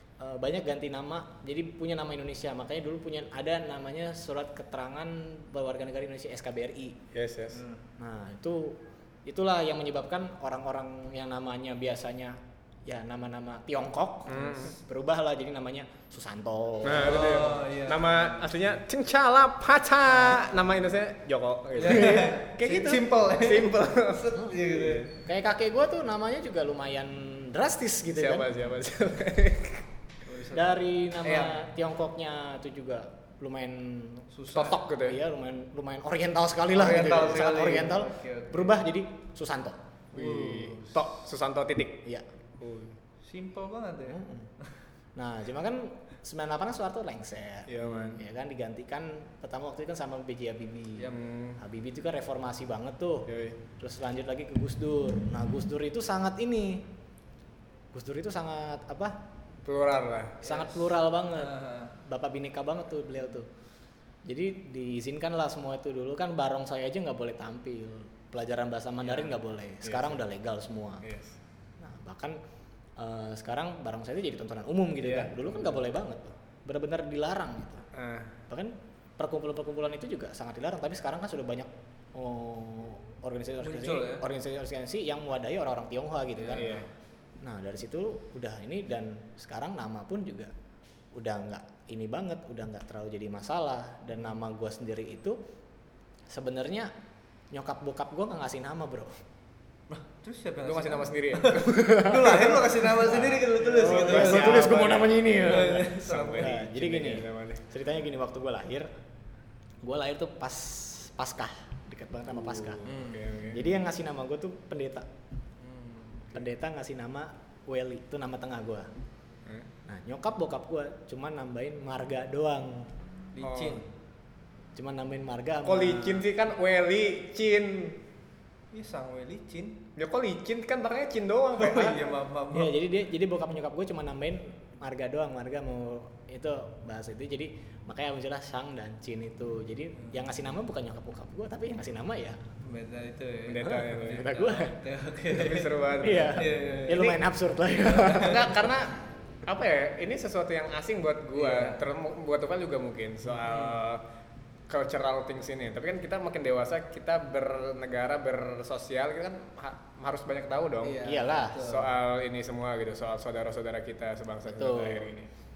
eh, banyak ganti nama jadi punya nama Indonesia makanya dulu punya ada namanya surat keterangan berwarga negara Indonesia SKBRI Yes yes. nah itu itulah yang menyebabkan orang-orang yang namanya biasanya ya nama-nama Tiongkok berubah lah jadi namanya Susanto Hmm. Nah, itu dia. Oh, iya. Nama aslinya Cengcala Paca. Nama Indonesia Joko gitu. kan? Kayak gitu. Iya. Simple. Simple. Iya Set, gitu. kayak kakek gue tuh namanya juga lumayan drastis gitu siapa, kan siapa siapa Oh, dari nama Iya. Tiongkoknya itu juga lumayan Susah. totok gitu ya iya, lumayan lumayan oriental sekali lah gitu Oriental ya. sangat sekali. oriental Oke, oke. berubah jadi Susanto Wih, Tok Susanto titik. iya Simple banget ya. Hmm. nah cuma kan 98 kan Soeharto lengser Iya, man. ya kan digantikan pertama waktu itu kan sama B.J. Habibie Iya. Habibie itu kan reformasi banget tuh Yoi. terus lanjut lagi ke Gus Dur nah Gus Dur itu sangat ini Gus Dur itu sangat apa Plural lah. sangat plural banget Aha. bapak bineka banget tuh beliau tuh jadi diizinkan lah semua itu dulu kan barong saya aja nggak boleh tampil pelajaran bahasa Mandarin nggak boleh sekarang udah legal semua Iya. Yes. nah bahkan eh, sekarang barong saya itu jadi tontonan umum gitu Iya. kan dulu kan nggak boleh banget tuh benar-benar dilarang gitu Ah, bahkan perkumpulan-perkumpulan itu juga sangat dilarang tapi sekarang kan sudah banyak oh, organisasi-organisasi Muncul ya. organisasi-organisasi yang mewadahi orang-orang Tionghoa gitu kan Iya. nah dari situ udah ini dan sekarang nama pun juga udah nggak ini banget udah nggak terlalu jadi masalah dan nama gua sendiri itu sebenarnya nyokap bokap gua nggak ngasih nama bro Nah, terus siapa lu kasih nama sendiri ya? Oh, Lu lahir lu kasih nama sendiri gitu lu tulis gitu. iya, Gua Gua tulis, gua mau namanya ini ya Sampai Nah, jadi Cina gini, ya namanya. ceritanya gini waktu gue lahir, gue lahir tuh pas Paskah, dekat banget sama Paskah. Hmm, Oke, Oh, oke. Jadi yang ngasih nama gue tuh pendeta. Pendeta ngasih nama Weli, itu nama tengah gue. Hmm. Nah nyokap bokap gue cuma nambahin marga doang, Licin. Oh. cuma nambahin marga. Kok licin sih kan Weli Cin. Ih, sangwe Iya, licin. Ya kok licin kan makanya Cin doang Oh kayak. iya, maaf, maaf. Ya maaf. jadi dia, jadi bokap nyokap gue cuma nambahin marga doang, marga mau itu bahasa itu jadi makanya muncullah Sang dan Cin itu. Jadi yang ngasih nama bukan nyokap bokap gue, tapi yang ngasih nama ya Beda itu ya. Pendeta ya, Pendeta. pendeta gua. Oke, Oke. Tapi seru banget. Iya. Iya, iya, iya. Ya lumayan absurd lah. ya. Enggak, karena apa ya? Ini sesuatu yang asing buat gua, Iya. termu- buat Tufel juga mungkin soal cultural things ini. Tapi kan kita makin dewasa, kita bernegara, bersosial, kita kan ha- harus banyak tahu dong Iya, Iyalah. betul. soal ini semua gitu, soal saudara-saudara kita sebangsa sebangsa Betul. air ini.